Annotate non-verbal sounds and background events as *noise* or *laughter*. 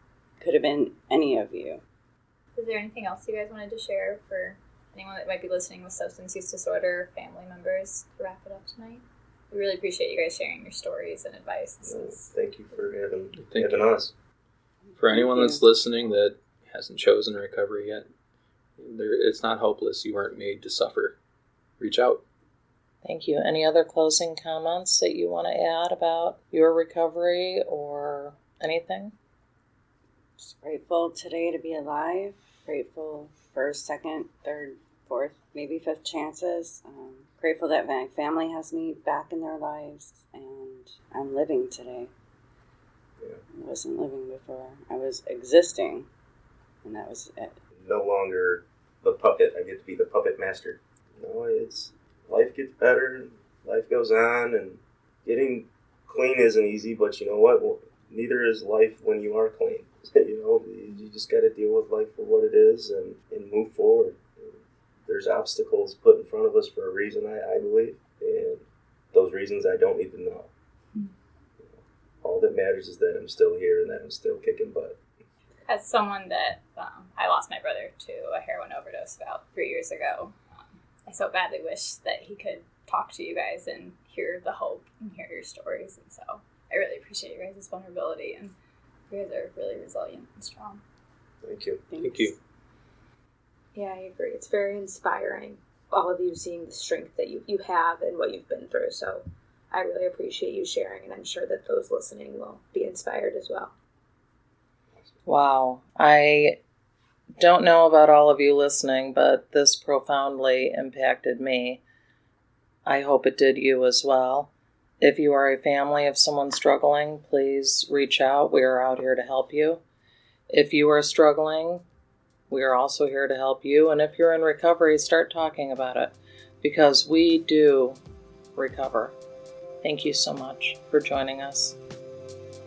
Could have been any of you. is there anything else you guys wanted to share for anyone that might be listening with substance use disorder family members to wrap it up tonight we really appreciate you guys sharing your stories and advice this is Thank you for having, Thank having us. For anyone that's listening that hasn't chosen recovery yet, there, it's not hopeless. You weren't made to suffer. Reach out. Thank you. Any other closing comments that you want to add about your recovery or anything? Just grateful today to be alive. Grateful for second, third, fourth, maybe fifth chances. Um, grateful that my family has me back in their lives and I'm living today. Yeah. I wasn't living before. I was existing, and that was it. No longer the puppet. I get to be the puppet master. No, it's life gets better. Life goes on, and getting clean isn't easy. But you know what? Well, neither is life when you are clean. *laughs* you know, you just got to deal with life for what it is and, and move forward. There's obstacles put in front of us for a reason, I, I believe, and those reasons I don't need to know. All that matters is that I'm still here and that I'm still kicking butt. as someone that um, I lost my brother to a heroin overdose about three years ago, um, I so badly wish that he could talk to you guys and hear the hope and hear your stories. And so I really appreciate your guys' vulnerability and you guys are really resilient and strong. Thank you. Thank you. Yeah, I agree. It's very inspiring. All of you seeing the strength that you, you have and what you've been through. So I really appreciate you sharing, and I'm sure that those listening will be inspired as well. Wow. I don't know about all of you listening, but this profoundly impacted me. I hope it did you as well. If you are a family of someone struggling, please reach out. We are out here to help you. If you are struggling, we are also here to help you. And if you're in recovery, start talking about it because we do recover. Thank you so much for joining us.